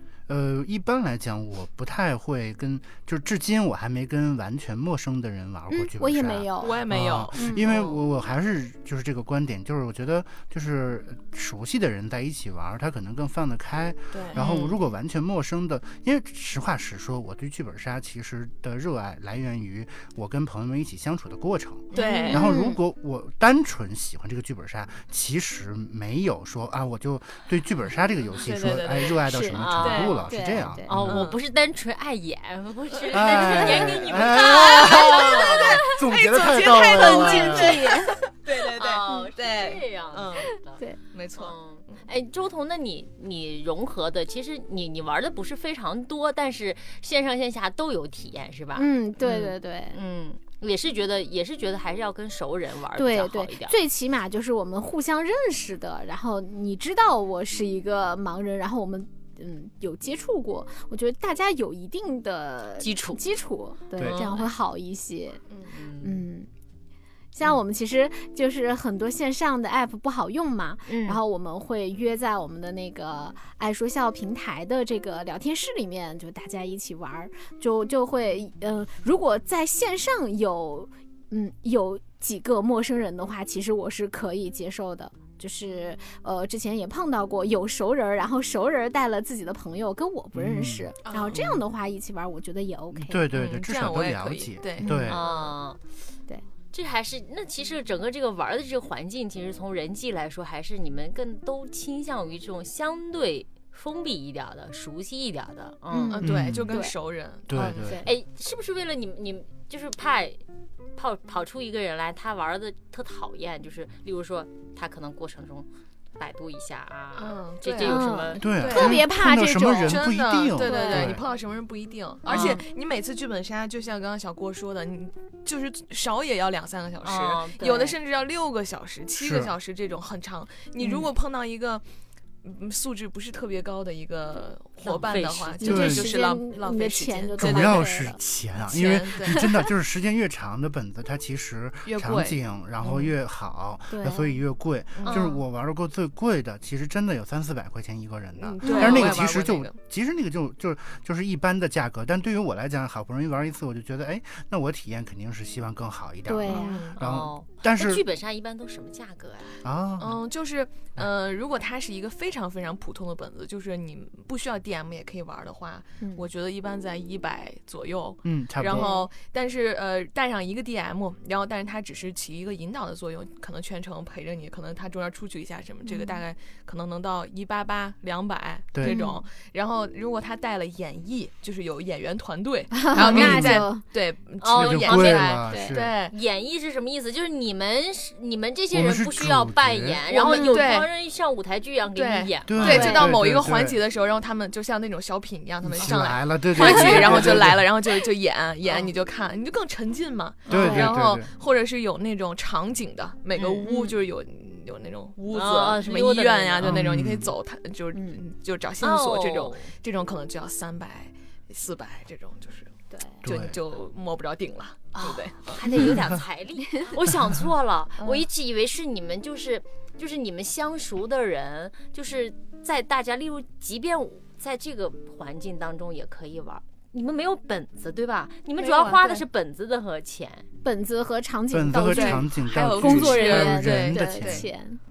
呃，一般来讲，我不太会跟，就是至今我还没跟完全陌生的人玩过嗯剧本杀，，我也没有，我也没啊有，嗯因为哦我我还是就是这个观点，就是我觉得就是熟悉的人在一起玩儿，他可能更放得开。对，然后嗯如果完全陌生的，因为实话实说，我对剧本杀其实的热爱来源于我跟朋友们一起相处的过程。对然后，如嗯果我单纯喜欢这个剧本杀，其实没有说啊，我就对剧本杀这个游戏对说对对哎热爱到是什啊么程度了，是对这样对。哦，嗯我不是单纯爱演，我是单哎纯演给你们哎看。哎总结的太哎总结到太位冷了静哎对对哦对是对，这样嗯子的。没错，嗯，哎，周彤，那你你融合的，其实你你玩的不是非常多，但是线上线下都有体验，是吧？嗯，对嗯对对。嗯，也是觉得也是觉得还是要跟熟人玩比较对好对一点，。最起码就是我们互相认识的，然后你知道我是一个盲人，然后我们嗯有接触过，我觉得大家有一定的基础基础，对，对这样会好一些。嗯嗯，像我们其实就是很多线上的 app 不好用嘛，嗯然后我们会约在我们的那个爱说笑平台的这个聊天室里面，就大家一起玩儿，就就会，呃，如果在线上有，嗯，有几个陌生人的话，其实我是可以接受的。就是呃，之前也碰到过有熟人儿，然后熟人儿带了自己的朋友，跟我不认识，嗯然后这样的话一起玩儿，我觉得也 OK。对对对，嗯至这样少我都也了可以解。对嗯对，啊，对，这还是那其实整个这个玩的这个环境，其实从人际来说，还是你们更都倾向于这种相对封闭一点的、熟悉一点的，嗯嗯嗯，对，嗯就跟对熟人，对嗯对，哎，是不是为了你们你们就是怕跑跑出一个人来，他玩的特讨厌，就是例如说他可能过程中百度一下啊，嗯这对这有什嗯么？对，特别怕碰到这什么种人真不一的，定，对对对，嗯你碰到什么人不一定，而且你每次剧本杀，就像刚刚小郭说的，你就是少也要两三个小哦时，嗯哦有的对甚至要六个小时、七个是小时这种很长。你如果碰到一个。嗯素质不是特别高的一个伙伴的话，浪费时就间对这就是你的浪时间浪你费的时钱间，就对主浪对费要了是钱啊，对因为钱你对真的就是时间越长的本子，它其实越场贵，景然后越好，对那所以越贵。嗯就是我玩过最贵的，其实真的有三四百块钱一个人的嗯，对啊但是我那也个玩其实过就那个其实那个就就是就是一般的价格，但对于我来讲，好不容易玩一次，我就觉得哎，那我体验肯定是希望更好一点。对，呀、嗯然后哦，但那剧是本杀一般都什么价格呀、啊，嗯嗯，就是，呃，如果它是一个非常非常普通的本子，就是你不需要 DM 也可以玩的话，嗯我觉得一般在一百左右。嗯，差不然多。后，但是呃，带上一个 DM，然后但是它只是起一个引导的作用，可能全程陪着你，可能它中间出去一下什么，这嗯个大概可能能到一八八、两百对这种。然后，如果他带了演绎，就是有演员 团队，然后给那你再就对哦只嗯这有就演出起贵来，了，对是嗯对， 演绎是什么意思？就是你们是你们这些我们人是不需要主角扮演，我然后们有对帮人像舞台剧一样给对你演。哦对对，对就到某一个对环对嗯节的时候，让他们就像那种小品一样，他们起上来来了，对对话对，剧，对然后就来，对了，然后就就演演，嗯你就看，你就更沉浸嘛。对对然后对或者是有那种场景的，每个嗯屋嗯就是有有那种屋哦子，哦什么溜医达院那呀，种就那种你可以嗯走，它就是嗯就找线索哦，这种，这种可能就要三百、四百这种，就是对，就对你就摸不着顶了，对不对？还得啊有点财 力。我想错了，嗯我一直以为是你们就是就是你们相熟的人，就是在大家，例如即便在这个环境当中也可以玩。你们没有本子对吧？你们主要没有啊花的对是本子的和钱本子和场景本子道和具，场景还道有具工作人还有员人的对的对钱，